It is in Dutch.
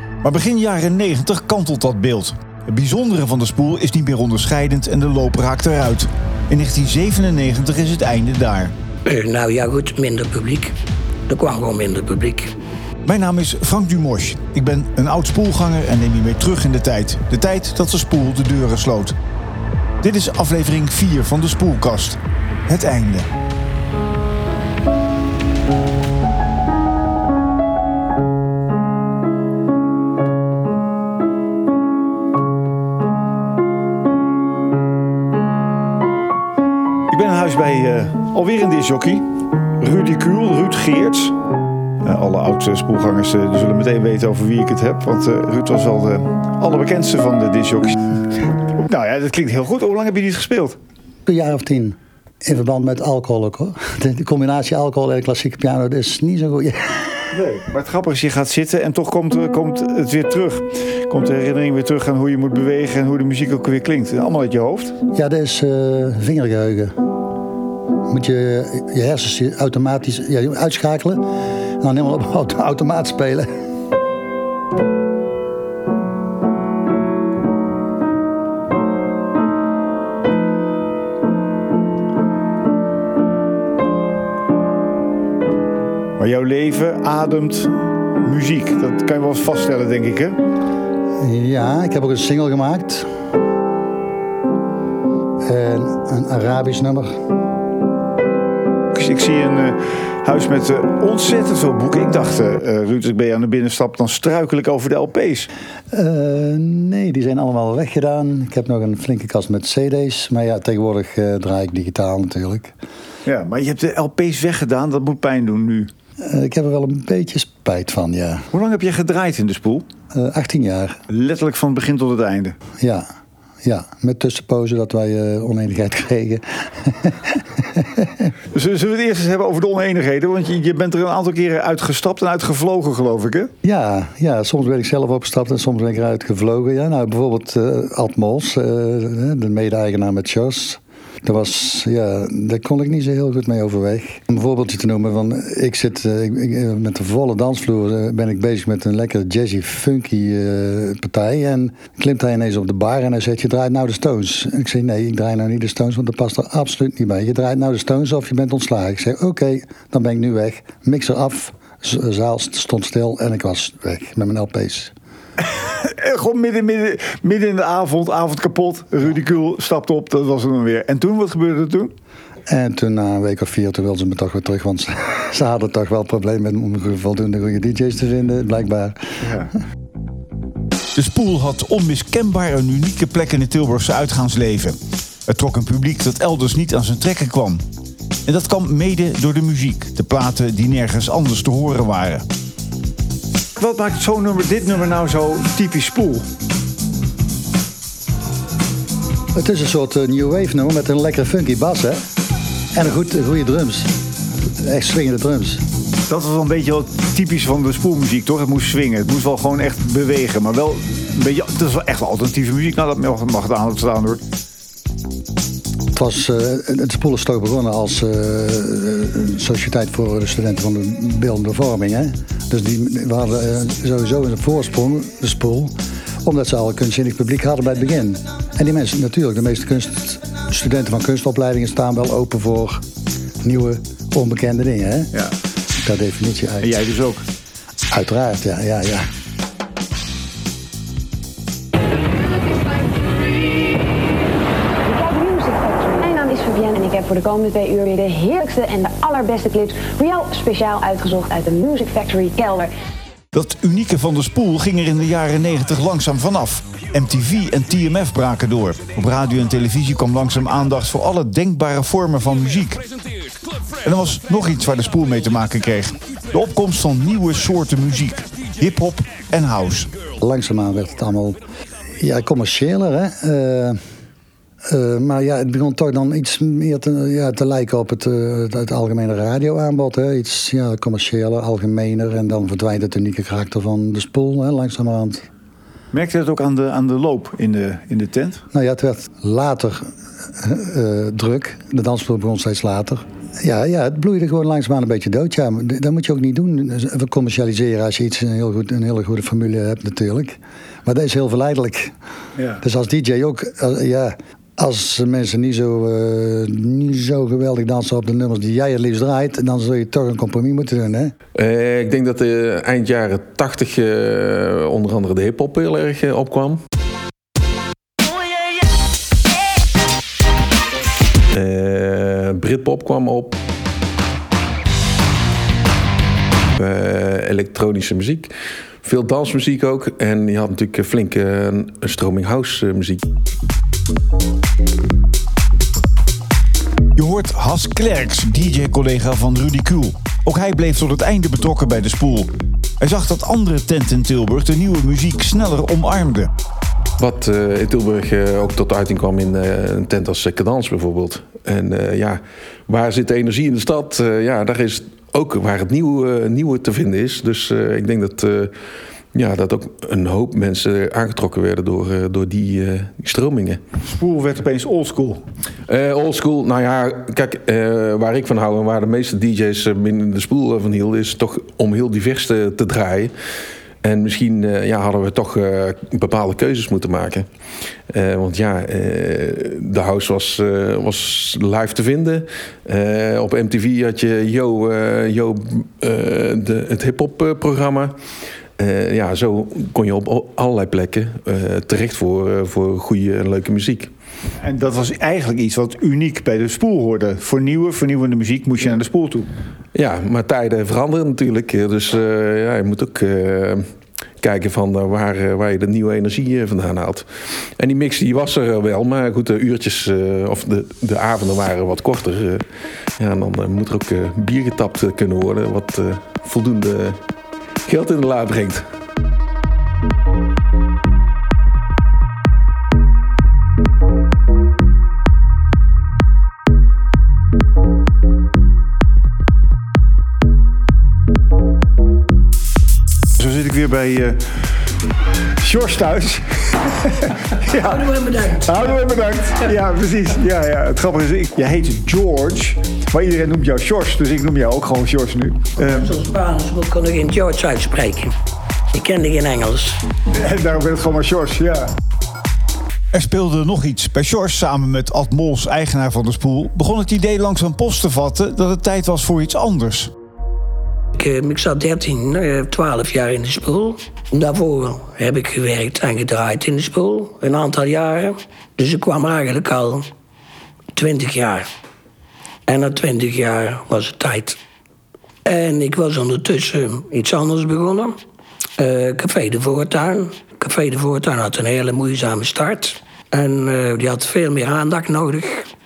Maar begin jaren 90 kantelt dat beeld. Het bijzondere van de spoel is niet meer onderscheidend en de loop raakt eruit. In 1997 is het einde daar. Eh, nou ja, goed, minder publiek. Er kwam gewoon minder publiek. Mijn naam is Frank Dumosch. Ik ben een oud spoelganger en neem je mee terug in de tijd. De tijd dat de spoel de deuren sloot. Dit is aflevering 4 van de Spoelkast. Het einde. Ik ben in huis bij uh, alweer een disjockey. Rudy Kuhl, Ruud Geerts. Uh, alle oude spoelgangers uh, zullen meteen weten over wie ik het heb. Want uh, Ruud was wel de allerbekendste van de disjockeys. nou ja, dat klinkt heel goed. Hoe lang heb je niet gespeeld? Een jaar of tien. In verband met alcohol ook hoor. De combinatie alcohol en klassieke piano dat is niet zo goed. Nee, maar het grappige is, je gaat zitten en toch komt, komt het weer terug. Komt de herinnering weer terug aan hoe je moet bewegen en hoe de muziek ook weer klinkt. Allemaal uit je hoofd? Ja, dat is vingergeheugen. Moet je je hersens automatisch ja, uitschakelen en dan helemaal op automaat spelen. Maar jouw leven ademt muziek. Dat kan je wel eens vaststellen, denk ik, hè? Ja, ik heb ook een single gemaakt. En een Arabisch nummer. Ik zie een uh, huis met uh, ontzettend veel boeken. Ik dacht, uh, Ruud, als ik ben aan de binnenstap, dan struikel ik over de LP's. nee, die zijn allemaal weggedaan. Ik heb nog een flinke kast met CD's. Maar ja, tegenwoordig draai ik digitaal natuurlijk. Ja, maar je hebt de LP's weggedaan. Dat moet pijn doen nu. ik heb er wel een beetje spijt van, ja. Hoe lang heb je gedraaid in de spoel? 18 jaar. Letterlijk van het begin tot het einde? Ja. Ja, met tussenpozen dat wij uh, oneenigheid kregen. Zullen we het eerst eens hebben over de oneenigheden? Want je, je bent er een aantal keren uitgestapt en uitgevlogen, geloof ik, hè? Ja, ja soms ben ik zelf opgestapt en soms ben ik eruit gevlogen. Ja, nou, bijvoorbeeld uh, Ad Mols, uh, de mede-eigenaar met Jos. Daar, was, ja, daar kon ik niet zo heel goed mee overweg. Om een voorbeeldje te noemen, van, ik zit ik, ik, met de volle dansvloer ben ik bezig met een lekker jazzy, funky partij. En klimt hij ineens op de bar en hij zegt, je draait nou de Stones. Ik zeg, nee, ik draai nou niet de Stones, want dat past er absoluut niet bij. Je draait nou de Stones of je bent ontslagen. Ik zeg, oké, dan ben ik nu weg. Mixer af, zaal stond stil en ik was weg met mijn LP's. Gewoon midden, midden, midden in de avond, avond kapot. Rudy Kuhl stapt op, dat was er dan weer. En toen, wat gebeurde er toen? En toen na een week of vier, toen wilden ze me toch weer terug. Want ze hadden toch wel problemen met om voldoende goede DJ's te vinden, blijkbaar. Ja. De spoel had onmiskenbaar een unieke plek in het Tilburgse uitgaansleven. Het trok een publiek dat elders niet aan zijn trekken kwam. En dat kwam mede door de muziek, de platen die nergens anders te horen waren. Wat maakt zo'n nummer, dit nummer nou zo typisch spoel? Het is een soort uh, new wave nummer met een lekkere funky bas, hè? En een goed, goede drums. Echt swingende drums. Dat was wel een beetje wel typisch van de spoelmuziek, toch? Het moest swingen. Het moest wel gewoon echt bewegen. Maar wel een beetje... Het is wel echt wel alternatieve muziek. Nou, dat mag, mag het aan staan, hoor. Het was uh, het spoelenstook begonnen als uh, sociëteit voor de studenten van de beeldende vorming. Hè? Dus die, we hadden sowieso een voorsprong, de spoel, omdat ze al een kunstzinnig publiek hadden bij het begin. En die mensen, natuurlijk, de meeste kunst, studenten van kunstopleidingen staan wel open voor nieuwe, onbekende dingen. Hè? Ja. Per definitie uit. En jij dus ook? Uiteraard, ja, ja, ja. Voor de komende twee uur weer de heerlijkste en de allerbeste clips voor jou speciaal uitgezocht uit de Music Factory kelder. Dat unieke van de spoel ging er in de jaren 90 langzaam vanaf. MTV en TMF braken door. Op radio en televisie kwam langzaam aandacht voor alle denkbare vormen van muziek. En er was nog iets waar de spoel mee te maken kreeg. De opkomst van nieuwe soorten muziek. Hip-hop en house. Langzaamaan werd het allemaal ja, commerciëler. Hè? Uh... Uh, maar ja, het begon toch dan iets meer te, ja, te lijken op het, uh, het algemene radioaanbod. Hè. Iets ja, commerciëler, algemener. En dan verdwijnt het unieke karakter van de spoel hè, langzamerhand. Merkte je dat ook aan de, aan de loop in de, in de tent? Nou ja, het werd later uh, druk. De dansvloer begon steeds later. Ja, ja, het bloeide gewoon langzaamaan een beetje dood. Ja, dat moet je ook niet doen. We commercialiseren als je iets een, heel goed, een hele goede formule hebt natuurlijk. Maar dat is heel verleidelijk. Ja. Dus als DJ ook, ja, als mensen niet zo, uh, niet zo geweldig dansen op de nummers die jij het liefst draait, dan zul je toch een compromis moeten doen. Hè? Uh, ik denk dat eind jaren 80 onder andere de hip-hop heel erg opkwam. Britpop kwam op. elektronische muziek. Veel dansmuziek ook. En je had natuurlijk flinke stroming house muziek. Je hoort Has Klerks, DJ-collega van Rudy Kuhl. Ook hij bleef tot het einde betrokken bij de spoel. Hij zag dat andere tenten in Tilburg de nieuwe muziek sneller omarmden. Wat uh, in Tilburg uh, ook tot uiting kwam in uh, een tent als Cadans bijvoorbeeld. En ja, waar zit de energie in de stad? ja, daar is ook waar het nieuwe, nieuwe te vinden is. Dus ik denk dat ja, dat ook een hoop mensen aangetrokken werden door, eh, door die, uh, die stromingen. Spoel werd opeens oldschool. Uh, oldschool, nou ja, kijk, uh, waar ik van hou en waar de meeste DJ's binnen de spoel van hielden, is toch om heel divers te, te draaien. En misschien ja, hadden we toch bepaalde keuzes moeten maken. want ja, de house was, was live te vinden. op MTV had je Yo, Yo de, het hip-hop programma. Uh, ja, zo kon je op allerlei plekken uh, terecht voor, uh, voor goede en leuke muziek. En dat was eigenlijk iets wat uniek bij de spoel hoorde. Voor nieuwe, vernieuwende muziek moest je naar de spoel toe. Ja, maar tijden veranderen natuurlijk. Dus ja, je moet ook kijken van waar, waar je de nieuwe energie vandaan haalt. En die mix die was er wel, maar goed, de uurtjes of de, de avonden waren wat korter. ja, en dan moet er ook bier getapt kunnen worden, wat voldoende geld in de la brengt. Zo zit ik weer bij uh, George thuis. ja. Houden we bedankt. Houden we bedankt. Ja, precies. Ja, ja. Het grappige is, jij heet George, maar iedereen noemt jou George, dus ik noem jou ook gewoon George nu. Um, Zoals Spaans kon ik geen George uitspreken. Ik kende geen Engels. En daarom ben het gewoon maar George, ja. Er speelde nog iets. Bij George, samen met Ad Mols, eigenaar van de spoel, begon het idee langzaam post te vatten dat het tijd was voor iets anders. Ik, eh, ik zat 13, 12 jaar in de spoel. Daarvoor heb ik gewerkt en gedraaid in de spoel, een aantal jaren. Dus ik kwam eigenlijk al 20 jaar. En na 20 jaar was het tijd. En ik was ondertussen iets anders begonnen. Uh, Café de Voortuin. Café de Voortuin had een hele moeizame start. En uh, die had veel meer aandacht nodig.